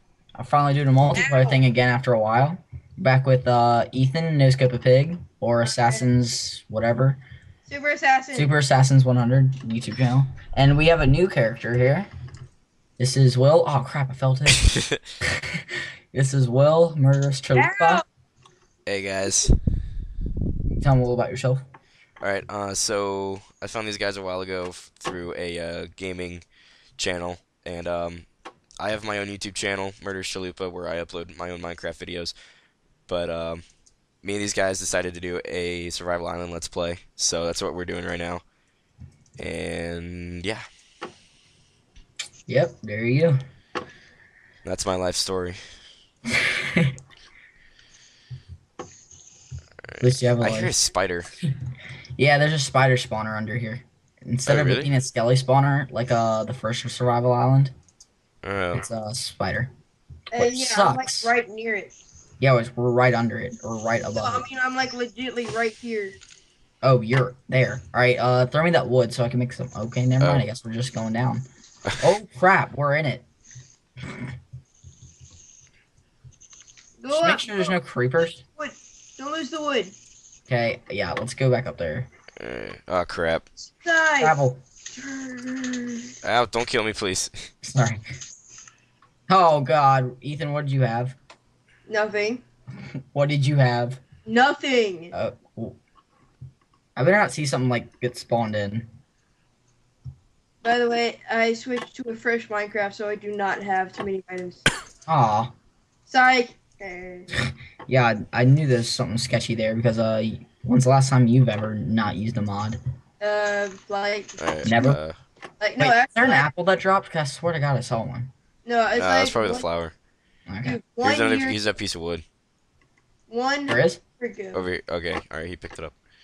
I'm finally doing a multiplayer thing again after a while. Back with uh Ethan, No Scope a Pig, or Assassins, whatever. Super Assassin. Super Assassins 100 YouTube channel, and we have a new character here. This is Will. Oh crap, I felt it. this is Will, Murderous Chalupa. hey guys. Tell me a little about yourself. All right. Uh, so I found these guys a while ago f- through a uh, gaming channel, and um, I have my own YouTube channel, Murder Chalupa, where I upload my own Minecraft videos. But um, me and these guys decided to do a Survival Island Let's Play, so that's what we're doing right now. And yeah, Yep, there you go. that's my life story. go. At least you have a I life. hear a spider. Yeah, there's a spider spawner under here. Instead Oh, of it being a skelly spawner like uh the first survival island, Oh, it's a spider. Uh, Which yeah, I'm like right near it. Yeah, it's, we're right under it or right So, above I it. mean, I'm like legitly right here. Oh, you're there. All right, uh, throw me that wood so I can make some. Okay, never mind. Oh. I guess we're just going down. Oh crap, we're in it. Go Just up. make sure there's no creepers. Wood. Don't lose the wood. Okay, yeah, let's go back up there. Uh, oh crap! Die. Travel. Ow! Don't kill me, please. Sorry. Oh God, Ethan, what did you have? Nothing. What did you have? Nothing. Uh, I better not see something like get spawned in. By the way, I switched to a fresh Minecraft, so I do not have too many items. Aw. Psych. Uh, Yeah, I, I knew there's something sketchy there because uh, when's the last time you've ever not used a mod? Uh, like, Alright, Never. Uh, like Wait, no, is there an apple that dropped? Cause I swear to God I saw one. no, it's uh, like that's probably the flower. Okay, dude, one Here's another. year, Here's that piece of wood one there is. over here. Okay. All right. He picked it up.